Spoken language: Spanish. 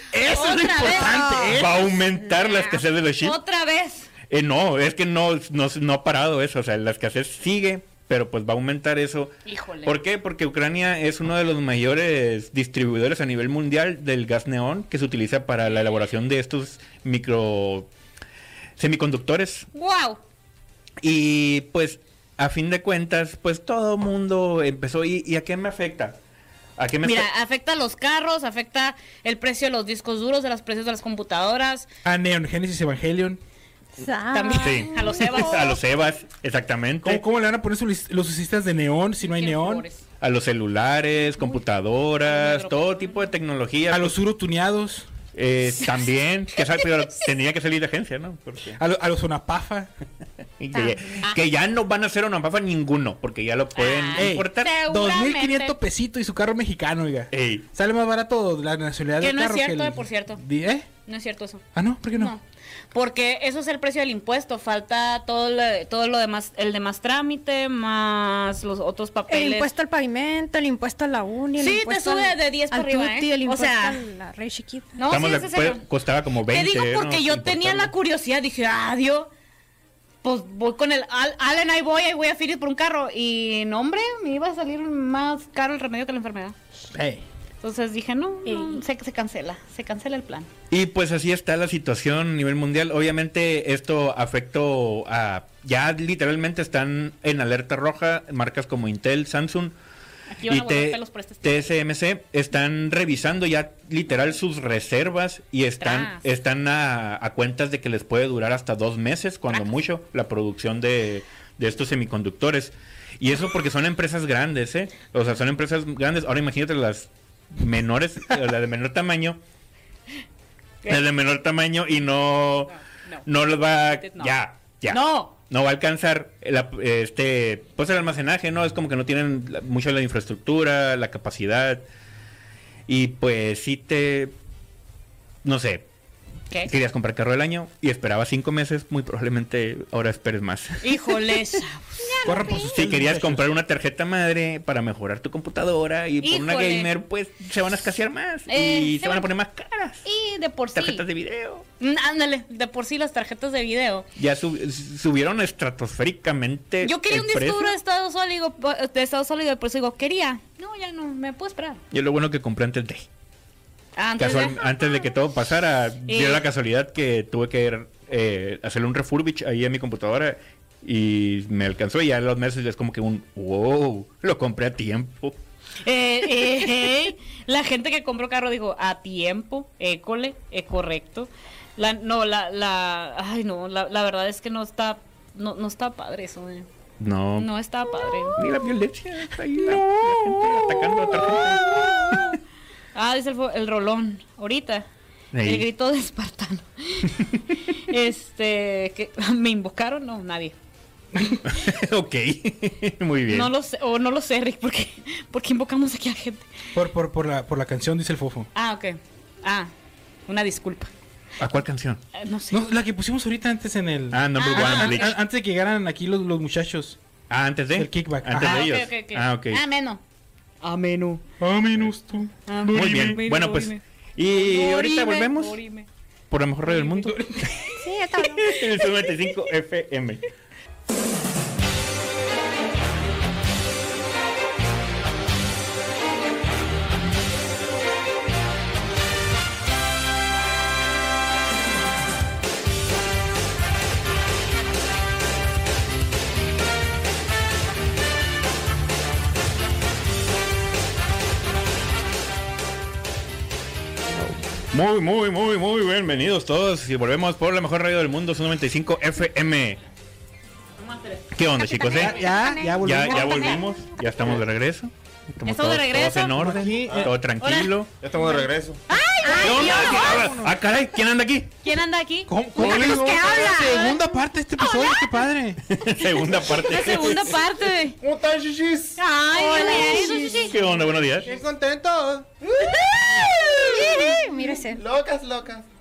Eso es lo Otra vez. importante. ¿eh? va a aumentar la escasez de los chips Otra vez. Eh, no es que no, no no ha parado eso o sea la escasez sigue pero pues va a aumentar eso Híjole. ¿Por qué? Porque Ucrania es uno de los mayores distribuidores a nivel mundial del gas neón que se utiliza para la elaboración de estos micro semiconductores. Wow. Y pues a fin de cuentas, pues todo mundo empezó. ¿Y, y a qué me afecta? ¿A qué me Mira, afecta? afecta a los carros, afecta el precio de los discos duros, de los precios de las computadoras, A Neon Genesis Evangelion. también Sí. a los Evas. A los Evas, exactamente. ¿Cómo, cómo le van a poner sus lis- los ucistas de neón si no hay Qué neón? pobres. A los celulares, computadoras, Negro. todo tipo de tecnología. A los urotuneados. Eh, también, que sal- pero tenía que salir de agencia, ¿no? Porque- A, lo- a los onapafa. Y Ah. Que, que ya no van a hacer una papa ninguno, porque ya lo pueden Ah, ey. importar. Seguramente. 2.500 pesitos y su carro mexicano, oiga. Ey, Sale más barato la nacionalidad Que del no es carro cierto, el- eh, por cierto. Di- ¿Eh? No es cierto eso. Ah, no, ¿por qué no? No. Porque eso es el precio del impuesto. Falta todo lo, todo lo demás, el demás trámite, más los otros papeles. El impuesto al pavimento, el impuesto a la uni, el Sí, te impuesto sube al- de 10 para al arriba, tutti, ¿eh? el O impuesto sea- a la rey chiquita. No, estamos sí, de es en acuerdo, serio. costaba como Te 20. digo ¿no? porque yo tenía la Importarlo. curiosidad. Dije, ah, Dios. Pues voy con el Al- Allen, ahí voy, ahí voy a Phoenix por un carro. Y no, hombre, me iba a salir más caro el remedio que la enfermedad. Ey. Entonces dije, no, no, se, se cancela, se cancela el plan. Y pues así está la situación a nivel mundial. Obviamente esto afectó a... Ya literalmente están en alerta roja marcas como Intel, Samsung Aquí van y a guardar T- pelos por este estilo. TSMC. Están revisando ya literal sus reservas y están, Tras. están a, a cuentas de que les puede durar hasta dos meses, cuando Tras. mucho, la producción de, de estos semiconductores. Y eso porque son empresas grandes, ¿eh? O sea, son empresas grandes. Ahora imagínate las menores, las de menor tamaño. Las de menor tamaño y no, Este, No, no, los va a- Did not. Ya, ya. No. No va a alcanzar el, ap- este, pues el almacenaje, ¿no? Es como que no tienen la- mucho la infraestructura, la capacidad. Y pues sí te... No sé, ¿Qué? querías comprar carro del año y esperabas cinco meses, muy probablemente ahora esperes más. Híjole, Corran por sus Si teles, querías muchachos. comprar una tarjeta madre para mejorar tu computadora y por una Híjole. gamer, pues se van a escasear más Eh, y se se van a van- poner más caras. y de por sí. Tarjetas de video. Mm, Ándale, de por sí las tarjetas de video. Ya sub- subieron estratosféricamente. Yo quería el un disco precio. duro de estado sólido, po- de estado sólido, por eso digo, quería. No, ya no, me puedo esperar. Y es lo bueno que compré antes de. Antes Casual- de- ah. Eh. antes de que todo pasara, Y- dio la casualidad que tuve que eh, hacerle un refurbish ahí en mi computadora y me alcanzó. Y ya a los meses es como que un wow, lo compré a tiempo. Eh, eh, eh, la gente que compró carro dijo, a tiempo, école, es correcto. La, no, la, la, ay no, la, la verdad es que no está, no, no está padre eso, eh. No. no está padre. Ni la violencia. está ahí la, la gente atacando a otra gente. Ah, dice el, fo- el rolón, ahorita. Ey. El grito de espartano. este, que me invocaron, no, nadie. ok, muy bien. No lo sé, o no lo sé, Rick, porque, porque invocamos aquí a gente. Por, por, por, la, por la canción, dice el fofo. Ah, ok. Ah, una disculpa. ¿A cuál canción? Eh, No sé. No, la que pusimos ahorita antes en el. Ah, Number Ah, One An- Bleach. an- antes de que llegaran aquí los, los muchachos. Ah, antes de. El kickback. Antes ah, de ok, ellos. ok, ok. Ah, ok. Ameno. A menos tú. Ah, Muy dorime, bien. dorime, Bueno, pues. dorime. Y Dorime, ahorita volvemos dorime. por la mejor radio del mundo. Sí, está bueno. en el 95 FM. Muy, muy, muy, muy bienvenidos todos. Y volvemos por la mejor radio del mundo, su 95 FM. ¿Qué onda, chicos? eh? Ya, ya, ya Ya, volvimos. ya volvimos, ya estamos de regreso. Estamos Estamos de todos, todos regreso. en orden, Pues Aquí, eh, todo tranquilo. Ya estamos de regreso. ¿Qué onda? ¿Qué hablas? Ah, caray, ¿quién anda aquí? ¿Quién anda aquí? ¿Cómo, cómo Una cruz que habla. Segunda parte de este episodio, qué padre. Segunda parte. La segunda parte. ¿Cómo están, chichis? Ay, hola. ¿Qué onda? Buenos días. Bien contentos. Mírese. Locas, locas.